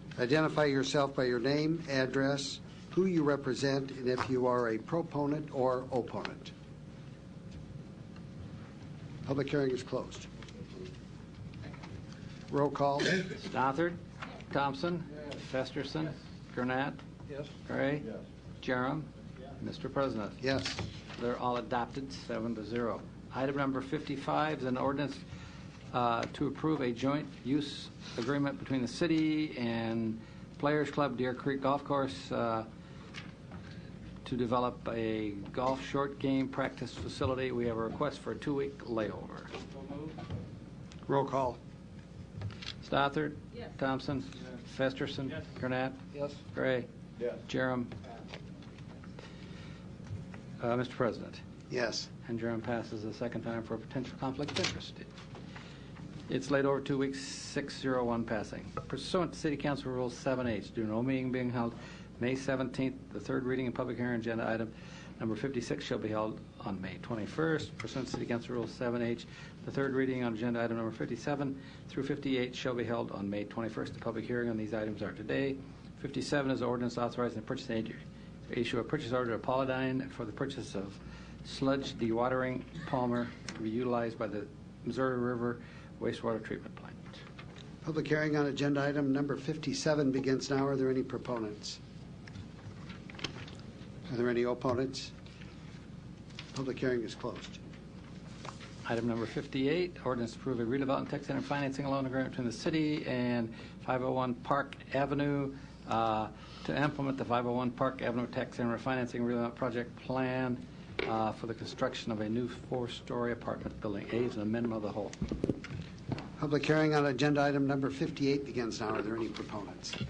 identify yourself by your name, address, who you represent, and if you are a proponent or opponent. Public hearing is closed. Roll call. Stothard. Thompson. Festerson. Gurnett. Yes. Gray. Yes. Jerem. Mr. President, Yes. They're all adopted, seven to zero. Item number 55 is an ordinance uh, to approve a joint use agreement between the city and Players Club Deer Creek Golf Course uh, to develop a golf short game practice facility. We have a request for a two-week layover. Roll call. Stothard? Yes. Thompson? Festerson? Gurnett? Yes. Gray? Yes. Jerem? Uh, Mr. President? Yes. And Jerem passes a second time for a potential conflict of interest. It's laid over two weeks, 601 passing. Pursuant to City Council Rule 7H, due to no meeting being held May 17th, the third reading and public hearing agenda item number 56 shall be held on May 21st. Pursuant to City Council Rule 7H, the third reading on agenda item number 57 through 58 shall be held on May 21st. The public hearing on these items are today. 57 is ordinance authorizing the purchase agent to issue a purchase order to Pauladine for the purchase of sludge dewatering Palmer to be utilized by the Missouri River wastewater treatment plant. Public hearing on agenda item number 57 begins now. Are there any proponents? Are there any opponents? Public hearing is closed. Item number 58, ordinance to approve a redevelopment tax center financing loan agreement between the city and 501 Park Avenue uh, to implement the 501 Park Avenue Tax Center Financing Redevelopment Project Plan uh, for the construction of a new four-story apartment building. A is an amendment of the whole. Public hearing on agenda item number 58 begins now. Are there any proponents?